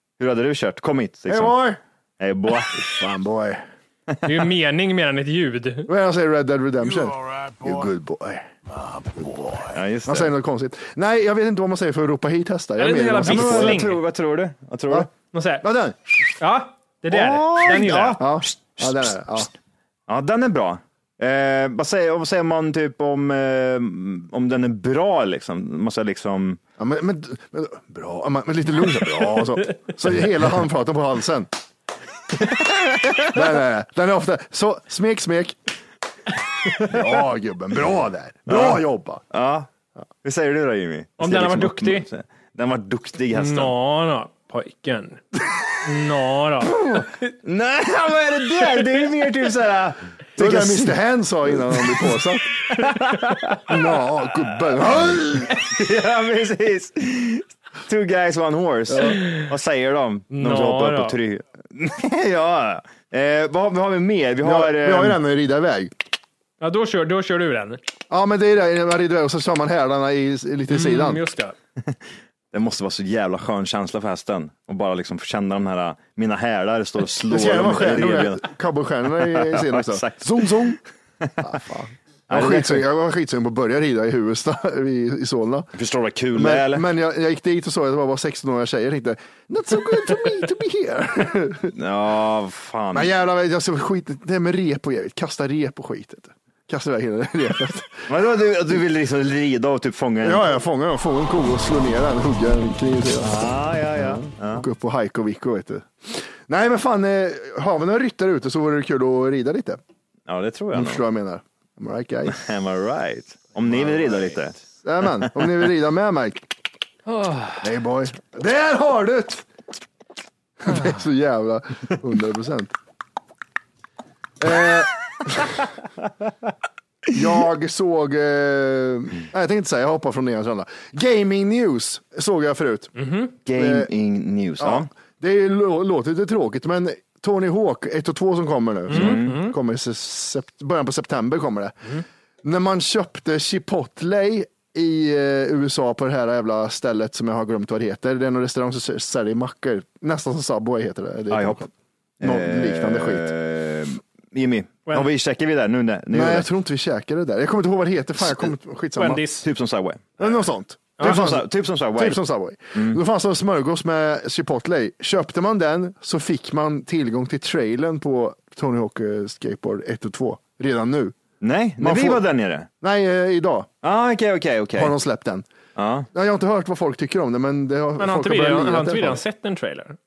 Hur hade du kört? Kom hit. Liksom. boy. Hey boy. Fan boy. Det är ju en mening mer än ett ljud. Det han säger Red Dead Redemption? You good boy. Ja, just Han det. säger något konstigt. Nej, jag vet inte vad man säger för att ropa hit hästar. Jag Är det jävla vad tror, vad tror du? Vad tror Va? du? Man säger, Ja, den. ja, det där. Den gillar jag. Ja, ja den är. Ja. Ja, den är bra. Eh, vad, säger, vad säger man typ om, eh, om den är bra liksom? Man säger liksom... Ja, men, men, men, bra, men, men lite lugnt. Bra, så. så hela handflatan på halsen. nej, nej, nej. Den är ofta så smek, smek. Bra gubben, bra där. Bra jobbat. Ja. Hur säger du då Jimmy? Om den har varit duktig? Den var duktig hästen. Nå då, pojken. Nå då. Nej, vad är det där? Det är mer typ såhär... Det var det Mr Hand sa innan han blev påsatt. Ja, gubben. ja, precis. Two guys, one horse. Vad säger de? De som Nå hoppar upp på try. ja. Eh, vad, vad har vi mer? Vi Vi har... har, vi har ju eh, den att rida iväg. Ja, då kör, då kör du den. Ja, men det är det. Man rider iväg och så kör man hälarna i, lite i sidan. Mm, just det. Det måste vara så jävla skön känsla för hästen. Och bara liksom känna de här, mina hälar står och slår. Cowboystjärnorna i, i sidan också. Exakt. Zoom, zoom. Ah, fan. Jag var det skitsugen- jag var skitsugen på att börja rida i Huvudsta i, i Solna. Jag förstår vad kul det är, eller? Men, men jag, jag gick dit och såg att det var bara 16-åriga tjejer. Jag tänkte, not so good for me to be here. Ja, fan. men jävlar, jag såg skit, det här med rep och vet, kasta rep och skit. Kasta iväg hela repet. Vadå, du, du vill liksom rida och typ fånga en... Ja, jag fångar den, fångar en ko och slår ner den, hugga en kniv till den. ja, ja. ja. Gå upp på hike och Vico, vet du. Nej, men fan, eh, har vi några ryttare ute så vore det kul att rida lite. ja det tror jag Om du nog. förstår vad jag menar. Am I right guys? Am I right? Om ni vill rida lite. Jajamän, om ni vill rida med mig. Hey boy. Där har du det! Det är så jävla 100 procent. Eh, jag såg, eh, nej, jag tänkte inte säga, jag hoppar från det ena till andra. Gaming news såg jag förut. Gaming news. Ja. Det är- låter lite tråkigt, men Tony Hawk 1 och 2 som kommer nu. Så kommer i början på september kommer det. När man köpte Chipotle i eh, USA på det här jävla stället som jag har glömt vad det heter. Det är en restaurang som säljer mackor. Nästan som Subway heter det. det IHOP. Någon liknande skit. Eh, Jimmy, om vi checkar vi där nu? nu Nej, jag tror inte vi käkade det där. Jag kommer inte ihåg vad det heter. Fan, jag kommer skitsamma. Wendy's. Typ som Subway. Något sånt. Typ som, Su- typ som Subway. Typ som Subway. Då fanns det en smörgås med Chipotle. Köpte man den så fick man tillgång till trailern på Tony Hawk eh, Skateboard 1 och 2 redan nu. Nej, när Man vi får- var där nere. Nej, eh, idag Ah, Okej, okej, okej. har de släppt den. Ja, Jag har inte hört vad folk tycker om det, men det har, Men har folk inte vi, lira har inte vi redan sett en trailer?